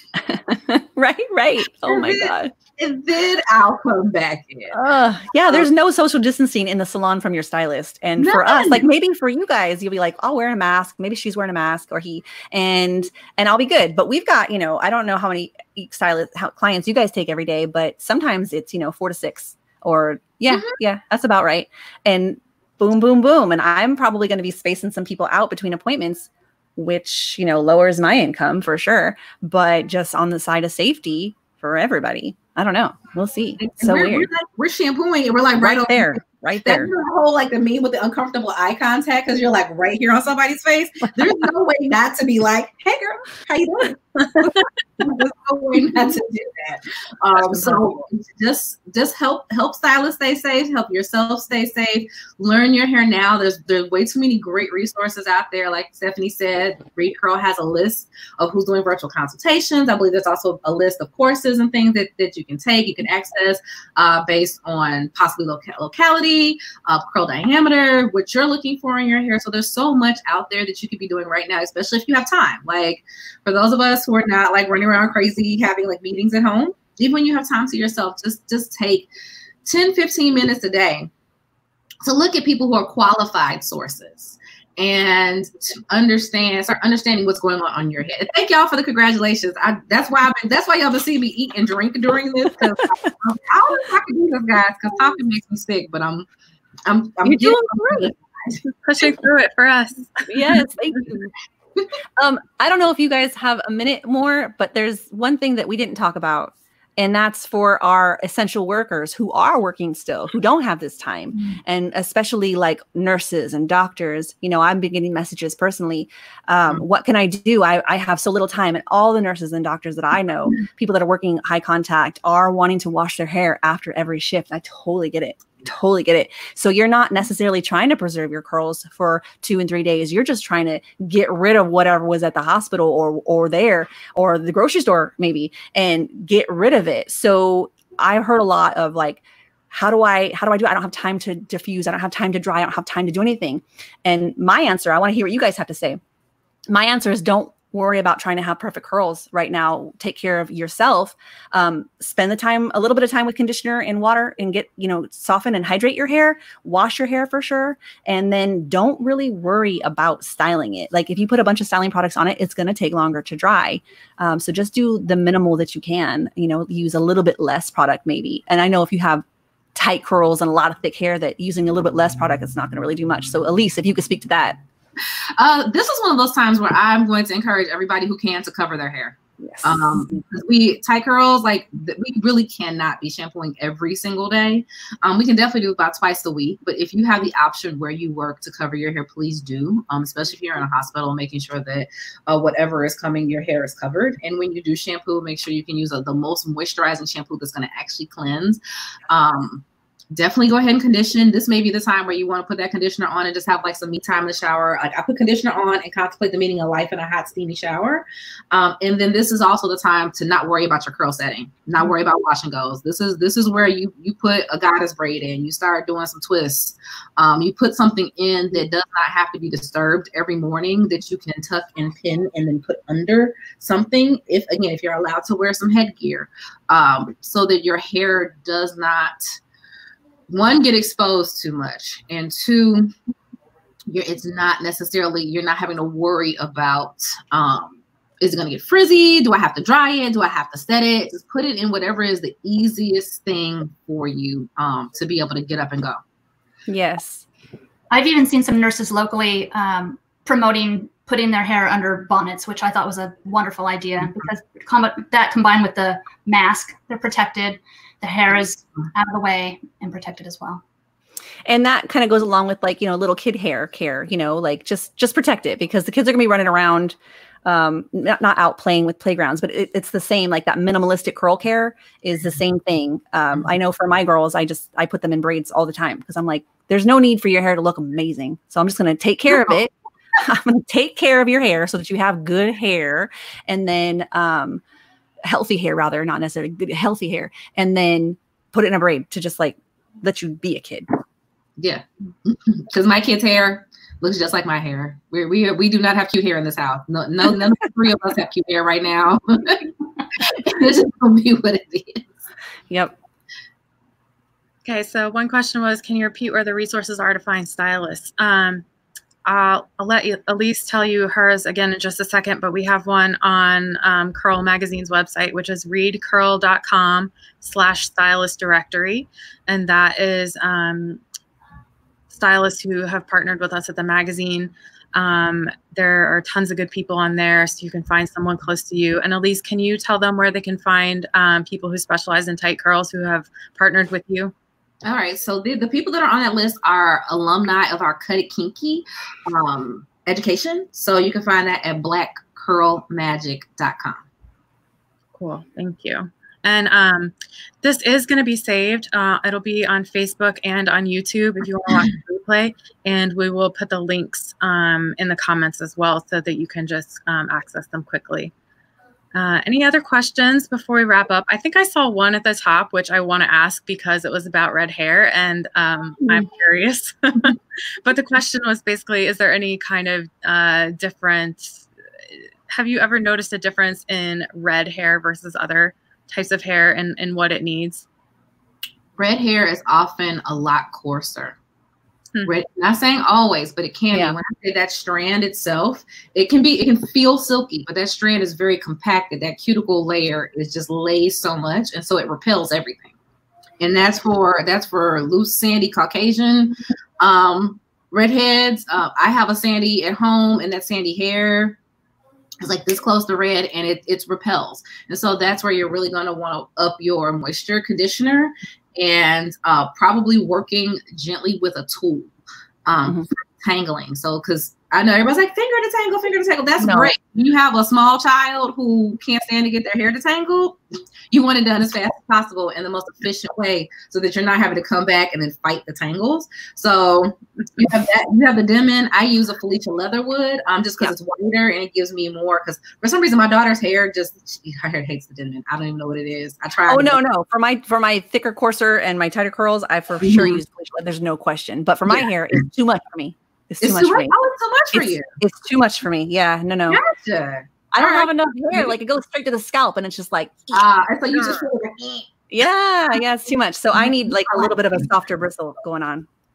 right right. Oh my god. and then I'll come back in. uh, yeah there's no social distancing in the salon from your stylist. And for us like maybe for you guys you'll be like i'll wear a mask. Maybe she's wearing a mask or he and and i'll be good. But we've got you know i don't know how many stylist how clients you guys take every day but sometimes it's you know four to six or yeah Mhm. yeah that's about right. And boom boom boom. And i'm probably going to be spacing some people out between appointments which you know lowers my income for sure but just on the side of safety for everybody i don't know we'll see And so we're, weird We're, like, we're shampooing and we're like right, right over there, right That's there. the whole like the meme with the uncomfortable eye contact because you're like right here on somebody's face. There's no way not to be like, "Hey, girl, how you doing?" Way not to do that. Um, so just just help help stylists stay safe, help yourself stay safe. Learn your hair now. There's there's way too many great resources out there. Like Stephanie said, Read Curl has a list of who's doing virtual consultations. I believe there's also a list of courses and things that, that you can take, you can access uh, based on possibly loca- locality, uh, curl diameter, what you're looking for in your hair. So there's so much out there that you could be doing right now, especially if you have time. Like for those of us who are not like running around crazy having like meetings at home even when you have time to yourself just just take 10 15 minutes a day to look at people who are qualified sources and to understand start understanding what's going on on your head thank y'all for the congratulations I, that's why I've been that's why y'all been seeing me eat and drink during this because I don't know if I can do this guys because talking makes me sick but I'm I'm, I'm You're doing great. Pushing through it for us. yes, thank you. Um, I don't know if you guys have a minute more, but there's one thing that we didn't talk about, and that's for our essential workers who are working still, who don't have this time, and especially like nurses and doctors. You know, I've been getting messages personally. Um, What can I do? I, I have so little time, and all the nurses and doctors that I know, people that are working high contact, are wanting to wash their hair after every shift. I totally get it totally get it. So you're not necessarily trying to preserve your curls for two and three days. You're just trying to get rid of whatever was at the hospital or or there or the grocery store maybe and get rid of it. So I heard a lot of like how do I how do I do? I don't have time to diffuse. I don't have time to dry. I don't have time to do anything. And my answer, I want to hear what you guys have to say. My answer is don't worry about trying to have perfect curls right now take care of yourself um, spend the time a little bit of time with conditioner and water and get you know soften and hydrate your hair wash your hair for sure and then don't really worry about styling it. Like if you put a bunch of styling products on it it's going to take longer to dry. Um, so just do the minimal that you can you know use a little bit less product maybe. And i know if you have tight curls and a lot of thick hair that using a little bit less product it's not going to really do much. So elise if you could speak to that Uh, this is one of those times where I'm going to encourage everybody who can to cover their hair. yes Um, we tight curls, like we really cannot be shampooing every single day. Um, we can definitely do about twice a week, but if you have the option where you work to cover your hair, please do. Um, especially if you're in a hospital, making sure that uh, whatever is coming, your hair is covered. And when you do shampoo, make sure you can use a, the most moisturizing shampoo that's going to actually cleanse. Um, definitely go ahead and condition. This may be the time where you want to put that conditioner on and just have like some me time in the shower. Like I put conditioner on and contemplate the meaning of life in a hot, steamy shower. Um, and then this is also the time to not worry about your curl setting, not worry about wash and goes. This is this is where you you put a goddess braid in. You start doing some twists. Um, you put something in that does not have to be disturbed every morning that you can tuck and pin and then put under something. If again, if you're allowed to wear some headgear, um, so that your hair does not one get exposed too much and two you're, it's not necessarily you're not having to worry about um is it going to get frizzy? Do i have to dry it? Do i have to set it? Just put it in whatever is the easiest thing for you um to be able to get up and go. Yes. I've even seen some nurses locally um, promoting putting their hair under bonnets, which I thought was a wonderful idea because com- that combined with the mask, they're protected. The hair is out of the way and protected as well. and that kind of goes along with like you know little kid hair care you know like just just protect it because the kids are going to be running around um not, not out playing with playgrounds but it, it's the same like that minimalistic curl care is the same thing. Um i know for my girls i just i put them in braids all the time because i'm like there's no need for your hair to look amazing. So i'm just going to take care of it. I'm going to take care of your hair so that you have good hair. And then um healthy hair rather not necessarily good healthy hair and then put it in a braid to just like let you be a kid. Yeah. Because my kid's hair looks just like my hair. We we we do not have cute hair in this house. No no none of the three of us have cute hair right now. It's just gonna be what it is. Yep. Okay, so one question was, can you repeat where the resources are to find stylists? Um, I'll, I'll let you, Elise tell you hers again in just a second, but we have one on um, Curl Magazine's website, which is readcurl.com slash stylist directory. And that is um, stylists who have partnered with us at the magazine. Um, there are tons of good people on there, so you can find someone close to you. And Elise, can you tell them where they can find um, people who specialize in tight curls who have partnered with you? All right. So the, the people that are on that list are alumni of our Cut It Kinky um, education. So you can find that at curlmagic.com. Cool. Thank you. And um, this is going to be saved. Uh, it'll be on Facebook and on YouTube if you want to watch the replay. And we will put the links um, in the comments as well so that you can just um, access them quickly. Uh, any other questions before we wrap up? I think I saw one at the top, which I want to ask because it was about red hair, and um, mm. I'm curious. but the question was basically, is there any kind of uh, different? Have you ever noticed a difference in red hair versus other types of hair and, and what it needs? Red hair is often a lot coarser. Hmm. Not saying always, but it can yeah. be. When I say that strand itself, it can be, it can feel silky, but that strand is very compacted. That cuticle layer is just lays so much, and so it repels everything. And that's for that's for loose, sandy Caucasian um, redheads. Uh, I have a sandy at home, and that sandy hair it's like this close to red and it, it repels. And so that's where you're really going to want to up your moisture conditioner and uh, probably working gently with a tool um, mm-hmm. tangling. So, because I know everybody's like finger detangle, finger detangle. That's no. great. When you have a small child who can't stand to get their hair detangled, you want it done as fast as possible in the most efficient way, so that you're not having to come back and then fight the tangles. So you have that. You have the Denman. I use a Felicia Leatherwood, um, just because yeah. it's whiter and it gives me more. Because for some reason my daughter's hair just her hair hates the Denman. I don't even know what it is. I try. Oh no, no. For my for my thicker, coarser, and my tighter curls, I for mm-hmm. sure use Felicia. There's no question. But for my yeah. hair, it's too much for me. It's too it's much too for much. me. Oh, it's too much for you. It's too much for me. Yeah, no, no. Gotcha. I don't have enough hair. Like it goes straight to the scalp, and it's just like ah. Uh, so you just like yeah, yeah. It's too much. So I need like a little bit of a softer bristle going on.